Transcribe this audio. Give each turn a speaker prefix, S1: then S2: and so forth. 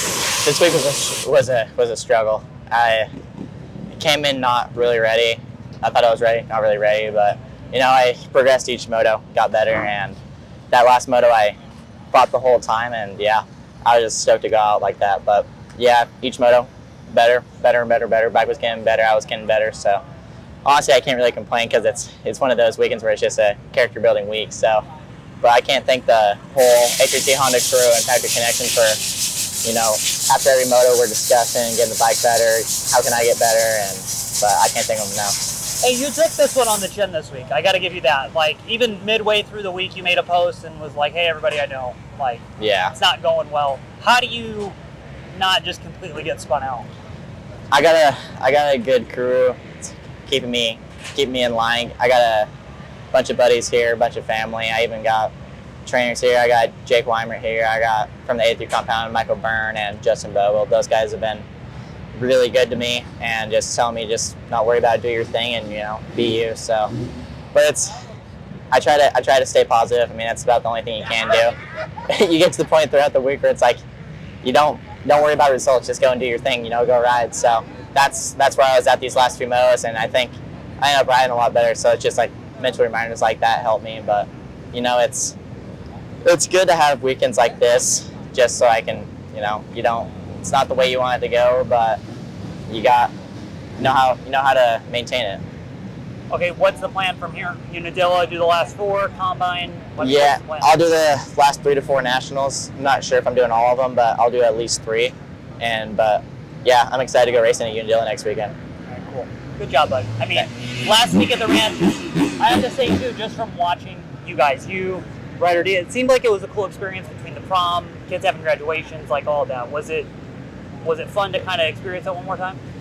S1: This week was a, was a was a struggle. I came in not really ready. I thought I was ready, not really ready, but you know I progressed each moto, got better, and that last moto I fought the whole time, and yeah, I was just stoked to go out like that. But yeah, each moto better, better, and better, better. Bike was getting better, I was getting better. So honestly, I can't really complain because it's it's one of those weekends where it's just a character building week. So, but I can't thank the whole HRC Honda crew and Factory Connection for you know, after every moto we're discussing getting the bike better. How can I get better? And but I can't think of them now.
S2: Hey, you took this one on the chin this week. I got to give you that. Like even midway through the week, you made a post and was like, "Hey, everybody, I know, like
S1: Yeah,
S2: it's not going well." How do you not just completely get spun out?
S1: I got a I got a good crew keeping me keeping me in line. I got a bunch of buddies here, a bunch of family. I even got trainers here. I got Jake Weimer here. I got from the A3 compound Michael Byrne and Justin Bogle. Those guys have been really good to me and just telling me just not worry about it, do your thing and you know be you. So but it's I try to I try to stay positive. I mean, that's about the only thing you can do. you get to the point throughout the week where it's like you don't don't worry about results, just go and do your thing. You know, go ride. So that's that's where I was at these last few motos, and I think I ended up riding a lot better. So it's just like mental reminders like that help me. But you know, it's it's good to have weekends like this, just so I can you know you don't. It's not the way you want it to go, but you got you know how you know how to maintain it.
S2: Okay, what's the plan from here? Unadilla, do the last four, combine? What's,
S1: yeah,
S2: what's the plan?
S1: I'll do the last three to four nationals. I'm not sure if I'm doing all of them, but I'll do at least three. And but yeah, I'm excited to go racing at Unadilla next weekend.
S2: All right, cool. Good job, bud. I mean, last week at the ranch, I have to say too, just from watching you guys, you, Ryder D, it seemed like it was a cool experience between the prom, kids having graduations, like all of that. Was it was it fun to kind of experience that one more time?